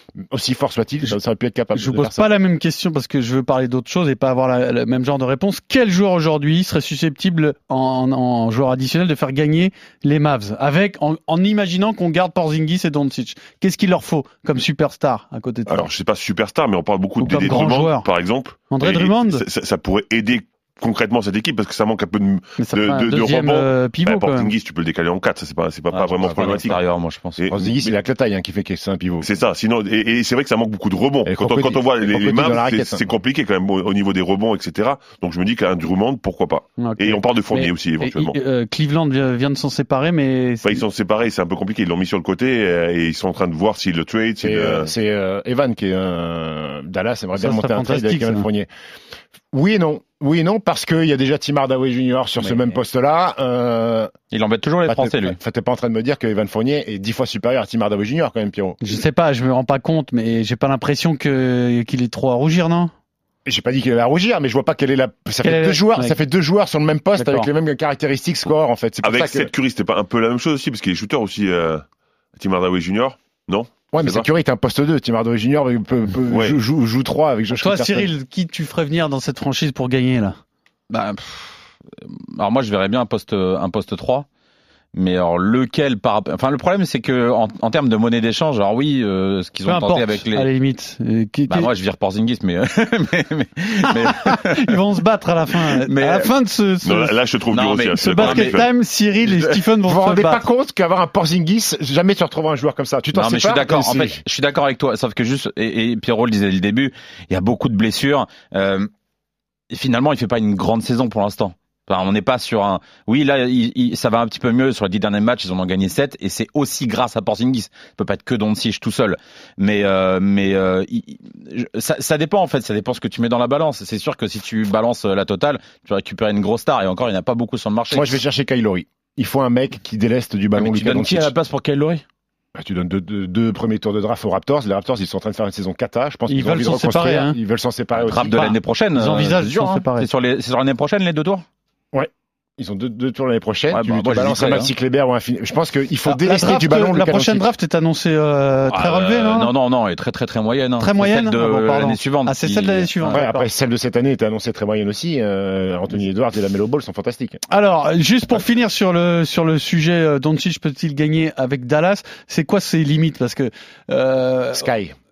aussi fort soit-il, ça, aurait pu être capable Je vous pose faire ça. pas la même question parce que je veux parler d'autre chose et pas avoir la- le même genre de réponse. Quel joueur aujourd'hui serait susceptible en, en joueur additionnel de faire gagner les Mavs? Avec en, en imaginant qu'on garde Porzingis et Doncic Qu'est-ce qu'il leur faut comme superstar à côté de ça? Alors, je sais pas superstar, mais on parle beaucoup Ou de comme Dédé grand Drummond, joueur. par exemple. Ça pourrait aider concrètement cette équipe parce que ça manque un peu de, Mais ça de, de, de rebond. euh, pivot Bah. Porzingis, tu peux le décaler en 4, ça c'est pas, c'est pas, Ah, pas vraiment problématique. moi, je pense. Et- Porzingis, il a que la taille hein, qui fait que c'est un pivot. C'est ça. Sinon, et, et c'est vrai que ça manque beaucoup de rebonds. Quand on, quand on voit les, les c'est- hein. compliqué quand même au, au niveau des rebonds, etc. Donc je me dis qu'un Drummond, pourquoi pas. Et on parle de Fournier Mais- aussi éventuellement. Et, euh, Cleveland vient de s'en séparer, mais Enfin, ils sont séparés, c'est un peu compliqué. Ils l'ont mis sur le côté euh, et ils sont en train de voir s'ils le trade. s'ils C'est le- c'est, Evan qui est un Dallas aimerait bien monter un trade avec. Fournier. Oui et non. Oui et non parce qu'il y a déjà Tim Hardaway Jr. sur ce même poste-là. Euh, Il embête toujours les bah, Français, lui. enfin, T'es pas en train de me dire que Evan Fournier est dix fois supérieur à Tim Hardaway Jr. quand même, Pierrot. je sais pas, je me rends pas compte, mais j'ai pas l'impression que qu'il est trop à rougir, non? J'ai pas dit qu'il allait à rougir, mais je vois pas quelle est la. Ça Quelle fait deux la- joueurs. ouais. Ça fait deux joueurs sur le même poste avec les mêmes caractéristiques score en fait. Pour Avec ça que. Seth Curry, c'était pas un peu la même chose aussi parce qu'il est shooter aussi. Euh, Tim Hardaway Jr. Non Ouais, mais C'est Curry est un poste 2. Tim Hardaway Jr. peut, peut, Ouais. joue, joue, joue 3 avec Josh Toi, Richardson. Cyril, qui tu ferais venir dans cette franchise pour gagner là? Bah, pff, alors moi, je verrais bien un poste, un poste 3. Mais alors lequel par enfin le problème c'est que en, en termes de monnaie d'échange alors oui euh, ce qu'ils ont importe, tenté avec les à la limite. Euh, qui- bah qui- moi je vire Porzingis mais mais, mais, mais- Ils vont se battre à la fin. Mais, à la fin de ce, ce, Non, là, je trouve Non, mais ce basket time, Cyril et Stephen vont Vous vous se rendez pas battre. compte qu'avoir un Porzingis, jamais tu retrouves un joueur comme ça. Tu t'en non mais je suis d'accord en fait je suis d'accord avec toi sauf que juste et, et Pierrot le disait dès le début il y a beaucoup de blessures euh, et finalement il fait pas une grande saison pour l'instant Enfin, on n'est pas sur un. Oui, là, il- il- ça va un petit peu mieux sur les dix derniers matchs. Ils en ont gagné sept, et c'est aussi grâce à Porzingis. Ça peut pas être que Doncic tout seul, mais euh, mais euh, il- ça, ça dépend en fait. Ça dépend ce que tu mets dans la balance. C'est sûr que si tu balances la totale, tu vas récupérer une grosse star. Et encore, il n'y en a pas beaucoup sur le marché. Moi, je vais chercher Kylori. Il faut un mec qui déleste du ballon. mais tu donnes qui à la place pour Kyle Lowry? Bah, tu donnes deux, deux- deux premiers tours de draft aux Raptors. Les Raptors, ils sont en train de faire une saison cata. Je pense Ils qu'ils veulent s'en reconstruire. séparer, hein. Ils veulent s'en séparer aussi. Draft de l'année prochaine. ils euh, envisagent de s'en hein. séparer. C'est sur l'année prochaine les deux tours? Ils ont deux, deux tours l'année prochaine. Ouais, tu bah, tu moi, balances un j'hésiterais, Maxi Kleber ou un fin- Je pense qu'il faut Ah, la, délester draft, du ballon. la prochaine draft est annoncée euh, très Ah, relevée, euh, non Non, non, non, elle est très très très moyenne. hein. Très moyenne celle de Ah bon, l'année suivante. Ah, c'est qui- celle de l'année suivante. Ouais, après, celle de cette année était annoncée très moyenne aussi. Euh, Anthony Edwards et la Melo Ball sont fantastiques. Alors, juste pour finir sur le sur le sujet, euh, Doncic peut-il gagner avec Dallas? C'est quoi ses limites? Parce que euh, Sky.